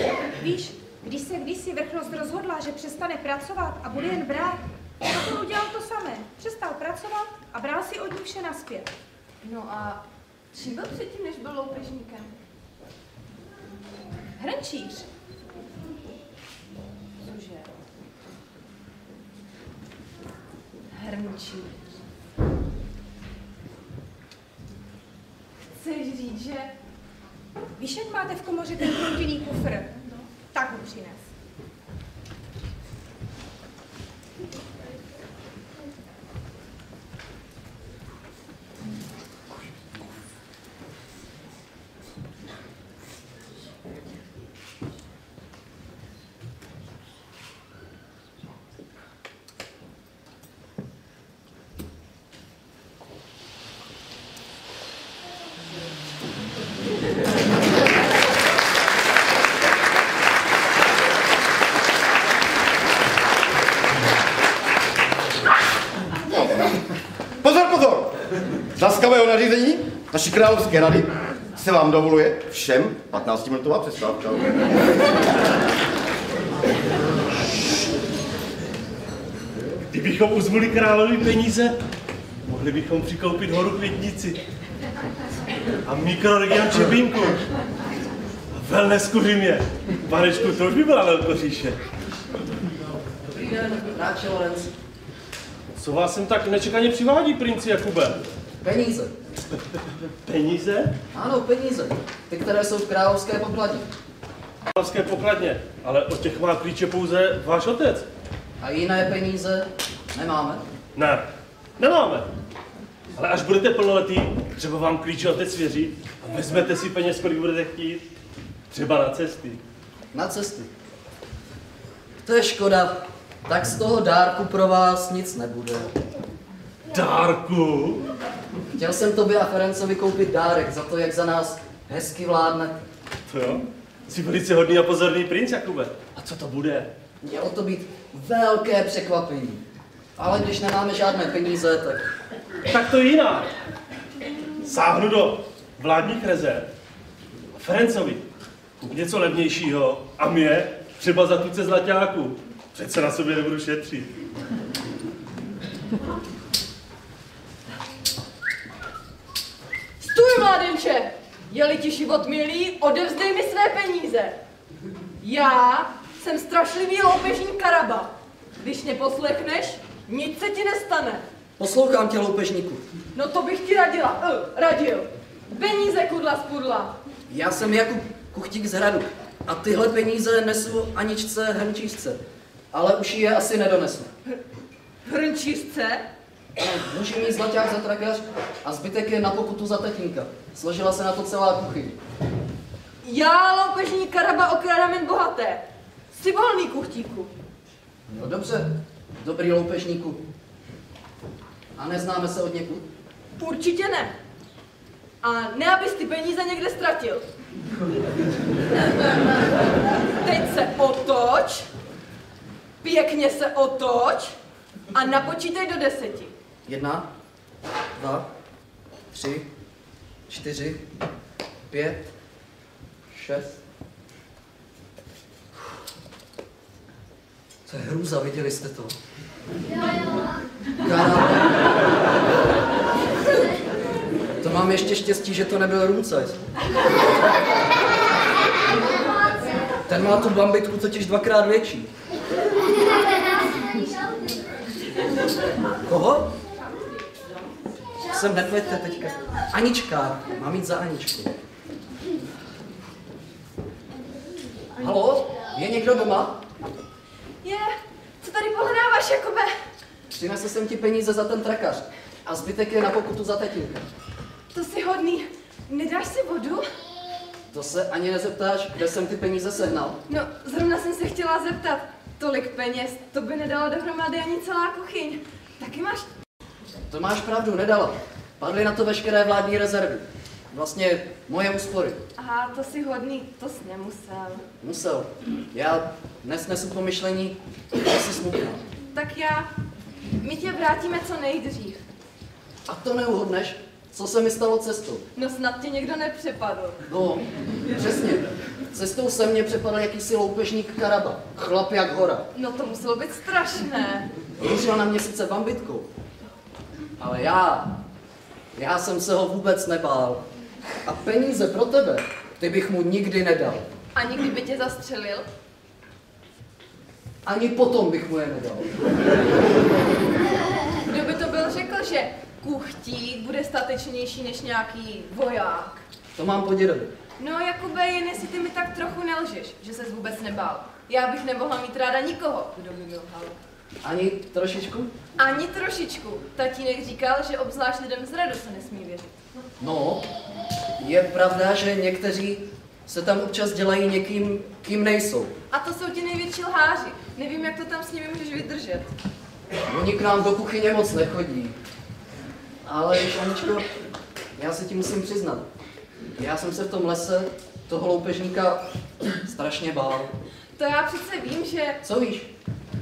Víš, když se kdysi vrchnost rozhodla, že přestane pracovat a bude jen brát, tak on udělal to samé. Přestal pracovat a bral si od ní vše naspět. No a čím byl předtím, než byl loupežníkem? Hrnčíř. Cože? Hrnčíř. Chceš říct, že... Víš, jak máte v komoře ten blonděný kufr? No. Tak ho přines. Pozor, pozor! Z laskavého nařízení naší královské rady se vám dovoluje všem 15-minutová přestávka. Kdybychom uzmuli královi peníze, mohli bychom přikoupit horu květnici. A mikroregion Čebínku. A wellness kuřimě. Panečku, to už by byla velkoříše. Dobrý den, Lorenz. Co vás sem tak nečekaně přivádí, princi Jakube? Peníze. Peníze? Ano, peníze. Ty, které jsou v královské pokladně. Královské pokladně, ale od těch má klíče pouze váš otec. A jiné peníze nemáme. Ne, nemáme. Ale až budete plnoletý, třeba vám klíče otec svěří a vezmete si peněz, kolik budete chtít. Třeba na cesty. Na cesty. To je škoda. Tak z toho dárku pro vás nic nebude. Dárku? Chtěl jsem tobě a Ferencovi koupit dárek za to, jak za nás hezky vládne. To jo? Jsi velice hodný a pozorný princ, Jakube. A co to bude? Mělo to být velké překvapení. Ale když nemáme žádné peníze, tak... Tak to je jinak. Sáhnu do vládních rezerv. Ferencovi kup něco levnějšího a mě třeba za tuce zlaťáku. Přece na sobě nebudu šetřit. Stůj, mládenče! Je-li ti život milý, odevzdej mi své peníze. Já jsem strašlivý loupežník Karaba. Když mě poslechneš, nic se ti nestane. Poslouchám tě, loupežníku. No to bych ti radila, uh, radil. Peníze kudla z pudla. Já jsem Jakub Kuchtík z Hradu. A tyhle peníze nesu Aničce Hrnčířce. Ale už ji je asi nedonesu. Hrnčířce? Může mít zlaťák za tragař a zbytek je na pokutu za tetínka. Složila se na to celá kuchyň. Já, loupežník Karaba, okrádám jen bohaté. Jsi volný, kuchtíku. No dobře, dobrý loupežníku. A neznáme se od někud? Určitě ne. A ne, abys ty peníze někde ztratil. Teď se otoč, pěkně se otoč a napočítej do deseti. Jedna, dva, tři, čtyři, pět, šest. To je hrůza, viděli jste to? Karel. To mám ještě štěstí, že to nebyl size. Ten má tu bambitku totiž dvakrát větší. Koho? Jsem nepleťte teďka. Anička, mám jít za Aničku. Halo? Je někdo doma? Je, co tady pohledáváš, Jakube? Přinesl jsem ti peníze za ten trakař. A zbytek je na pokutu za tetínka. To jsi hodný. Nedáš si vodu? To se ani nezeptáš, kde jsem ty peníze sehnal. No, zrovna jsem se chtěla zeptat. Tolik peněz, to by nedala dohromady ani celá kuchyň. Taky máš... To máš pravdu, nedala. Padly na to veškeré vládní rezervy. Vlastně moje úspory. Aha, to jsi hodný, to jsi nemusel. Musel. Já dnes nesu pomyšlení, že jsi smutná. Tak já... My tě vrátíme co nejdřív. A to neuhodneš, co se mi stalo cestou. No snad tě někdo nepřepadl. No, přesně. Cestou se mě přepadl jakýsi loupežník Karaba. Chlap jak hora. No to muselo být strašné. Rušil na mě sice bambitkou. Ale já, já jsem se ho vůbec nebál. A peníze pro tebe, ty bych mu nikdy nedal. A nikdy by tě zastřelil? Ani potom bych mu je nedal. Kdo by to byl řekl, že kuchtík bude statečnější než nějaký voják? To mám po dědovi. No, Jakube, jen jestli ty mi tak trochu nelžeš, že ses vůbec nebál. Já bych nemohla mít ráda nikoho, kdo by mi lhal. Ani trošičku? Ani trošičku. Tatínek říkal, že obzvlášť lidem z radu se nesmí věřit. No, je pravda, že někteří se tam občas dělají někým, kým nejsou. A to jsou ti největší lháři. Nevím, jak to tam s nimi můžeš vydržet. Oni k nám do kuchyně moc nechodí. Ale Šaničko, já se ti musím přiznat. Já jsem se v tom lese toho loupežníka strašně bál. To já přece vím, že... Co víš?